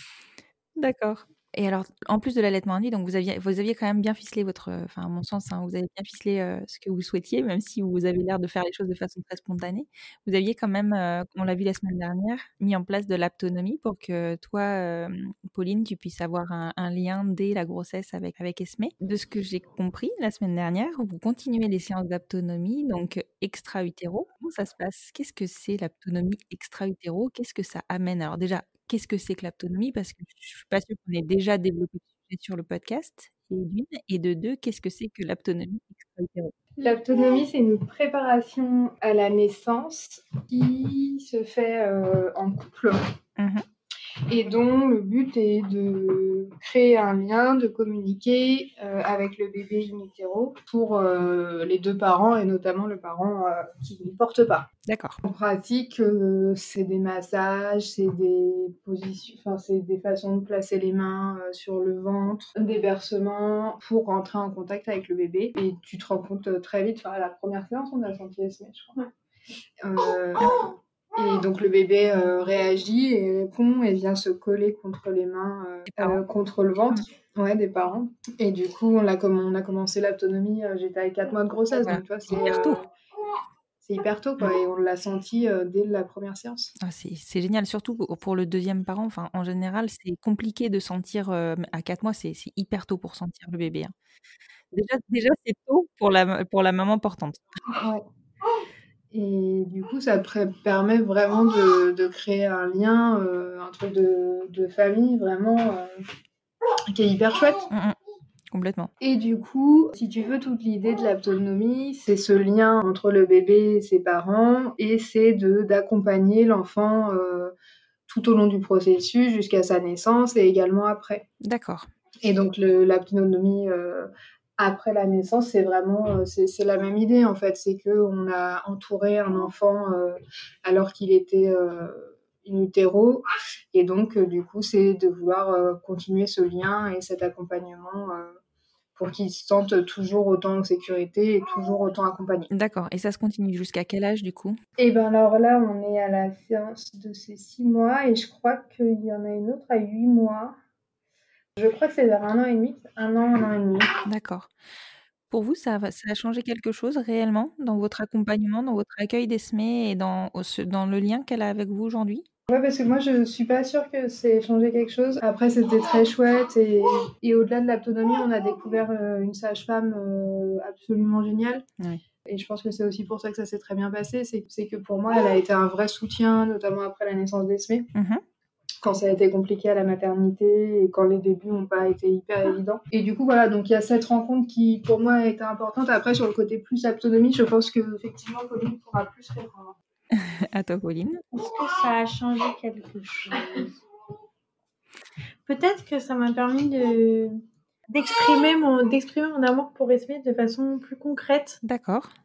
D'accord. Et alors, en plus de l'allaitement induit, donc vous aviez, vous aviez quand même bien ficelé votre, euh, enfin, à mon sens, hein, vous avez bien ficelé euh, ce que vous souhaitiez, même si vous avez l'air de faire les choses de façon très spontanée. Vous aviez quand même, euh, on l'a vu la semaine dernière, mis en place de l'aptonomie pour que toi, euh, Pauline, tu puisses avoir un, lien dès la grossesse avec, avec Esmé. De ce que j'ai compris la semaine dernière, vous continuez les séances d'aptonomie, donc extra-utéro. Comment ça se passe? Qu'est-ce que c'est l'aptonomie extra-utéro Qu'est-ce que ça amène? Alors déjà, qu'est-ce que c'est que l'aptonomie Parce que je suis pas sûre qu'on ait déjà développé le sujet sur le podcast. Et d'une, et de deux, qu'est-ce que c'est que extra-utéro L'autonomie, c'est une préparation à la naissance qui se fait euh, en couple Mhm. Et dont le but est de créer un lien, de communiquer euh, avec le bébé in utero pour euh, les deux parents et notamment le parent euh, qui ne porte pas. D'accord. En pratique, c'est des massages, c'est des positions, enfin c'est des façons de placer les mains sur le ventre, des bercements pour rentrer en contact avec le bébé. Et tu te rends compte très vite. Enfin, à la première séance, on a senti Esmé, je crois. Euh, et donc le bébé euh, réagit et répond et vient se coller contre les mains, euh, euh, contre le ventre. Ouais, des parents. Et du coup, on a, comm- on a commencé l'autonomie, j'étais avec 4 mois de grossesse, Voilà. donc tu vois, c'est Hyper tôt. c'est hyper tôt, quoi, et on l'a senti euh, dès la première séance. Ah, c'est génial, surtout pour le deuxième parent. Enfin, en général, c'est compliqué de sentir à 4 mois, c'est c'est hyper tôt pour sentir le bébé. hein. Déjà, déjà c'est tôt pour la, pour la maman portante. Ouais. Et du coup, ça permet vraiment de, de créer un lien, euh, un truc de, de famille vraiment euh, qui est hyper chouette. Mm, mm. Complètement. Et du coup, si tu veux, toute l'idée de l'autonomie, c'est ce lien entre le bébé et ses parents, et c'est d'accompagner l'enfant euh, tout au long du processus jusqu'à sa naissance et également après. D'accord. Et donc l'autonomie euh, après la naissance, c'est vraiment euh, c'est la même idée en fait, c'est que on a entouré un enfant euh, alors qu'il était euh, in utero, et donc euh, du coup c'est de vouloir continuer ce lien et cet accompagnement pour qu'il se sente toujours autant en sécurité et toujours autant accompagné. D'accord. Et ça se continue jusqu'à quel âge du coup? Et ben alors là, on est à la séance de ces six mois et je crois qu'il y en a une autre à huit mois. Je crois que c'est vers un an et demi, un an, un an et demi. D'accord. Pour vous, ça, a changé quelque chose réellement dans votre accompagnement, dans votre accueil d'Esmé et dans, le lien qu'elle a avec vous aujourd'hui? Ouais, parce que moi, je suis pas sûre que c'est changé quelque chose. Après, c'était très chouette et, et au-delà de l'autonomie, on a découvert euh, une sage-femme euh, absolument géniale. Et je pense que c'est aussi pour ça que ça s'est très bien passé. C'est que pour moi, elle a été un vrai soutien, notamment après la naissance d'Esmé, Mhm. Quand ça a été compliqué à la maternité et quand les débuts n'ont pas été hyper évidents. Et du coup, voilà, donc il y a cette rencontre qui, pour moi, a été importante. Après, sur le côté plus autonomie, je pense que effectivement, Pauline pourra plus répondre. À toi, Pauline. Est-ce que ça a changé quelque chose? Peut-être que ça m'a permis de d'exprimer mon d'exprimer mon amour pour Esmé de façon plus concrète D'accord.